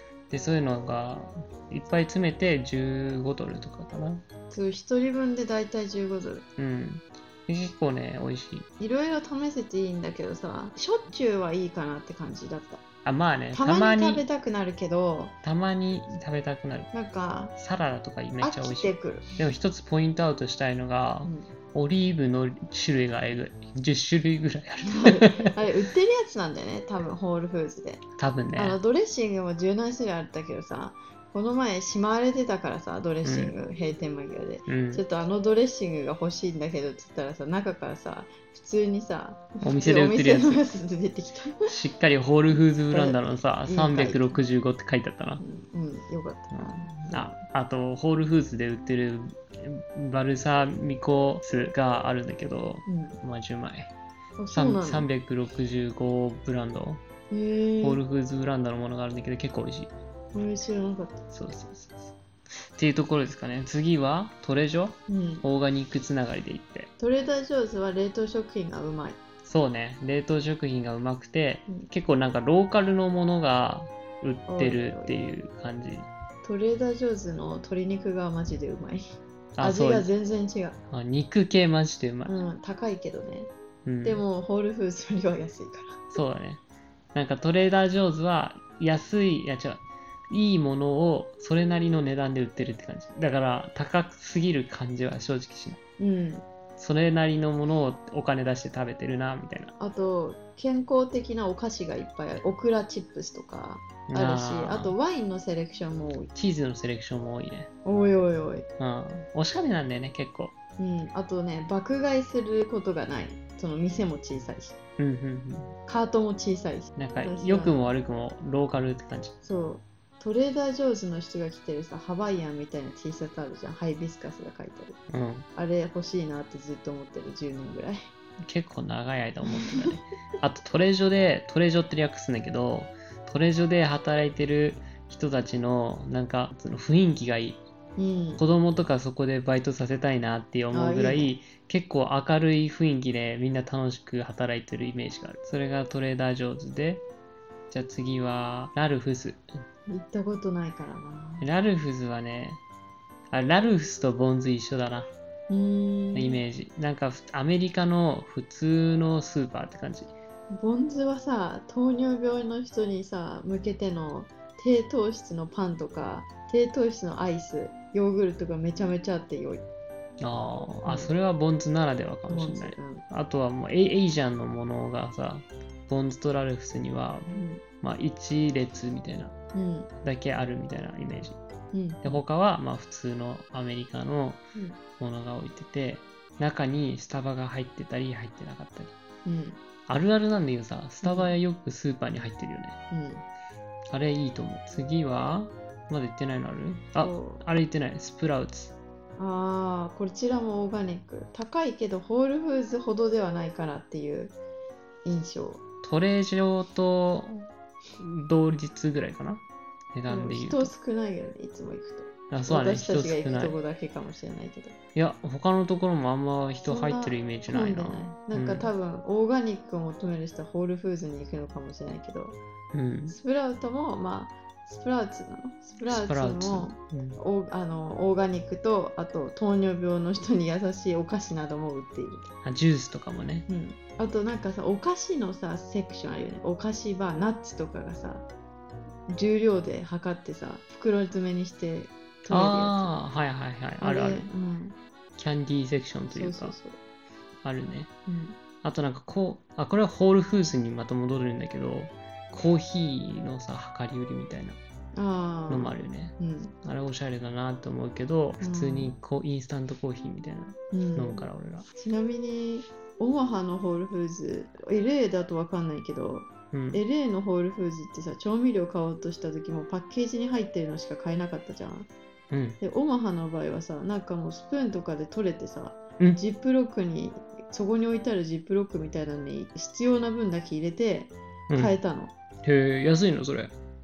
でそういうのがいっぱい詰めて15ドルとかかなそう一人分でだいたい15ドルうんで結構ね美味しいいろいろ試せていいんだけどさしょっちゅうはいいかなって感じだったあまあねたたままに食べにたくなるけどたまに食べたくなるなんかサラダとかめっち飽ゃ美味きしいてくる、でも一つポイントアウトしたいのが、オリーブの種類がえぐい10種類ぐらいあるあれ売ってるやつなんだよね多分ホールフーズで、多分ねあのドレッシングも十何種類あったけどさこの前しまわれてたからさドレッシング、閉店間際でうんちょっとあのドレッシングが欲しいんだけどって言ったらさ中からさ普通にさお店で売ってるやつお店のやつ出てき た、しっかりホールフーズブランドのさうんうん365って書いてあったなうん、うん、よかったああとホールフーズで売ってるバルサミコ酢があるんだけどうんマジうまいあそうさんなんだ365ブランドへホーールフーズブランドのものがあるんだけど結構美味しい俺知らなかったそうそうそうそうっていうところですかね次はトレジョうんオーガニックつながりでいってトレーダー・ジョーズは冷凍食品がうまいそうね冷凍食品がうまくてうん結構なんかローカルのものが売ってるっていう感じトレーダー・ジョーズの鶏肉がマジでうまいあ味そがう全然違う、あ肉系マジでうまい、うん、高いけどね、うんでもホールフーズよりは安いかそうだね。なんかトレーダー・ジョーズは安い、いや違う、いいものをそれなりの値段で売ってるって感じ。だから高すぎる感じは正直しない。らうんそれなりのものをお金出して食べてるな、みたいな。あと健康的なお菓子がいっぱいあるオクラチップスとかあるしーあと、ワインのセレクションも多いチーズのセレクションも多いね。おいおいおい、うん。おしゃれなんだよね、結構。うん、あとね爆買いすることがないその店も小さいしうんうんうん。カートも小さいしなんか確か、に良くも悪くもローカルって感じ。そうトレーダー・ジョーズの人が着てるさハワイアンみたいな T シャツあるじゃんハイビスカスが書いてあるうん。あれ欲しいなってずっと思ってる10年ぐらい結構長い間思ってたね。 あとトレジョで、トレジョって略すんだけど、トレジョで働いてる人たちのなんかその雰囲気がいい。うん子供とかそこでバイトさせたいなって思うぐらいあい結構明るい雰囲気でみんな楽しく働いてるイメージがある。それがトレーダー上手で、じゃあ次はラルフス。行ったことないからなラルフスはね、あラルフスとボンズ一緒だな、うーんイメージ。なんかふアメリカの普通のスーパーって感じ。ボンズはさ糖尿病の人にさ向けての低糖質のパンとか低糖質のアイスヨーグルトがめちゃめちゃあって良いあーうあ、んそれはボンズならではかもしれない。ボンズあとはもうエイエイジャンのものがさ、ボンズとラルフスには、まあ、1列みたいな、うんうんだけあるみたいなイメージ。うんで、他はまあ普通のアメリカのうんものが置いてて、中にスタバが入ってたり入ってなかったり。うんあるあるなんだけどさ、スタバよくスーパーに入ってるよね。うんあれいいと思う。次は、まだ言ってないのあるあ、そうあれ言ってない。スプラウツ。あーこちらもオーガニック高いけどホールフーズほどではないからっていう印象トレジョと同日ぐらいかなで値段もで言う人と。少ないよねいつも行くあそうだね、私た人ちが少行くないと。こだけかもしれないけどいや、他のところもあんま人入ってるイメージな混いんでな。ないなんか多分、オーガニックを求める人はホールフーズに行くのかもしれないけどうん。スプラウトもまあスプラウツなのスプラスプラウウツツ。もうんオーあのオーガニックとあと糖尿病の人に優しいお菓子なども売っている、あジュースとかもね。うん、あとなんかさお菓子のさセクションあるよねお菓子バーナッツとかがさ重量で測ってさ袋詰めにして取れるやああ、はいはいはい。つあるあれる。うん、キャンディーセクションといそううそかう、そう、あるね。うん、あとなんかこう、あ、これはホールフーズにまた戻るんだけど、コーヒーのさ、量り売りみたいあなあのもあるよね。うんあれおしゃれだなと思うけど、うん普通にこうインスタントコーヒーみたいなうん、の飲むから俺ら。ちなみにオマハのホールフーズ LA だとわかんないけどうん。 LA のホールフーズってさ調味料買おうとした時もパッケージに入ってるのしか買えなかったじゃんうん。でオマハの場合はさなんかもうスプーンとかで取れてさ、うんジップロックにそこに置いてあるジップロックみたいなのに必要な分だけ入れてうん、買えへたの、え、安いのそれ。